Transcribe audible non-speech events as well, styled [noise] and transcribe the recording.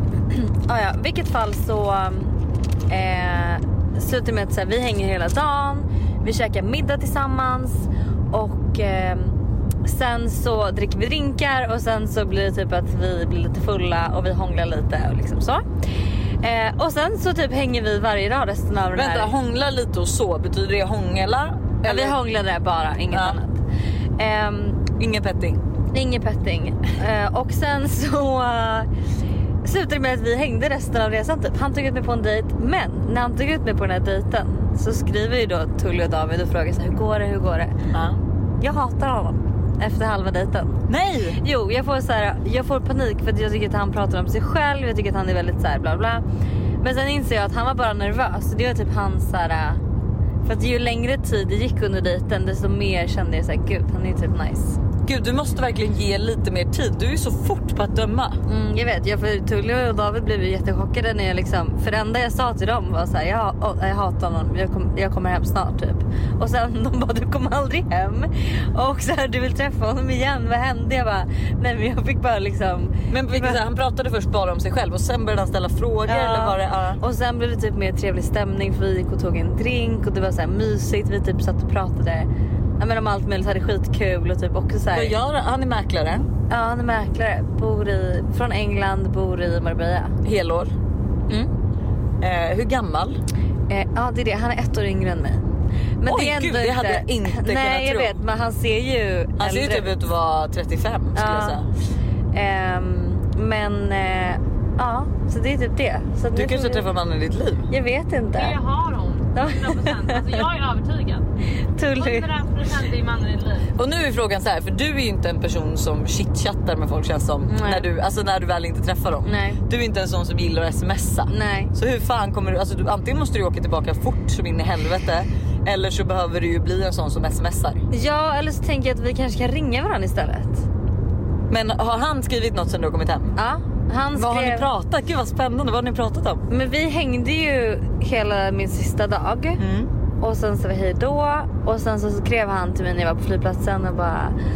Ah, ja. vilket fall så eh, slutar det med att så här, vi hänger hela dagen, vi käkar middag tillsammans och eh, sen så dricker vi drinkar och sen så blir det typ att vi blir lite fulla och vi hånglar lite och liksom så. Eh, och sen så typ hänger vi varje dag resten av den här... Vänta, hångla lite och så. Betyder det hånglar? ja, vi hånglade bara, Ja. inget annat. Ehm, Ingen petting. Inget petting. Eh, och sen så eh, slutade det med att vi hängde resten av resan typ. Han tog ut mig på en dejt men när han tog ut mig på den här dejten så skriver ju då Tully och David och frågar så här, hur går det, hur går det? Jag hatar honom efter halva dejten. Nej! Jo, jag får, så här, jag får panik för att jag tycker att han pratar om sig själv. Jag tycker att han är väldigt så här bla bla. Men sen inser jag att han var bara nervös. Så Det var typ hans så här... För att ju längre tid det gick under dejten desto mer kände jag så här, gud han är typ nice. Gud, du måste verkligen ge lite mer tid. Du är ju så fort på att döma. Mm, jag vet, jag, för Tully och David blev ju jättechockade när jag liksom, för det enda jag sa till dem var såhär, jag, åh, jag hatar honom, jag, kom, jag kommer hem snart typ. Och sen [laughs] de bara, du kommer aldrig hem. Och så här, du vill träffa honom igen, vad hände? Jag bara, nej men jag fick bara liksom. Men vilket, så här, han pratade först bara om sig själv och sen började han ställa frågor. Eller var det, ja. Och sen blev det typ mer trevlig stämning för vi gick och tog en drink och det var såhär mysigt, vi typ satt och pratade. Ja men om allt möjligt, hade skitkul och typ också såhär. Vad gör han? Han är mäklare. Ja han är mäklare, bor i, från England, bor i Marbella. Helår. Eh, hur gammal? Eh, ja, det är det. Han är ett år yngre än mig. Men Oj, det är ändå gud, det hade jag inte kunnat Nej, jag tro. vet. Men han ser ju Han ser ju äldre typ ut att vara 35 skulle jag säga. Ehm, men eh, ja, så det är typ det. Så att Du nu kanske får vi- träffar mannen i ditt liv. Jag vet Det inte. har hon. 100%. Alltså jag är övertygad. Tully. 100% i mannen i ditt liv. Och nu är frågan så här, för du är ju inte en person som chitchattar med folk känns som. Nej. När du, alltså när du väl inte träffar dem. Nej. Du är inte en sån som gillar att smsa. Nej. Så hur fan kommer du, alltså du, antingen måste du åka tillbaka fort som in i helvete. Eller så behöver du ju bli en sån som smsar. Ja, eller så tänker jag att vi kanske kan ringa varandra istället. Men har han skrivit något sen du har kommit hem? Ja, han skrev... Vad har ni pratat? Gud vad spännande, vad har ni pratat om? Men vi hängde ju hela min sista dag. Och sen så var hej då. Och sen så skrev han till mig när jag var på flygplatsen och bara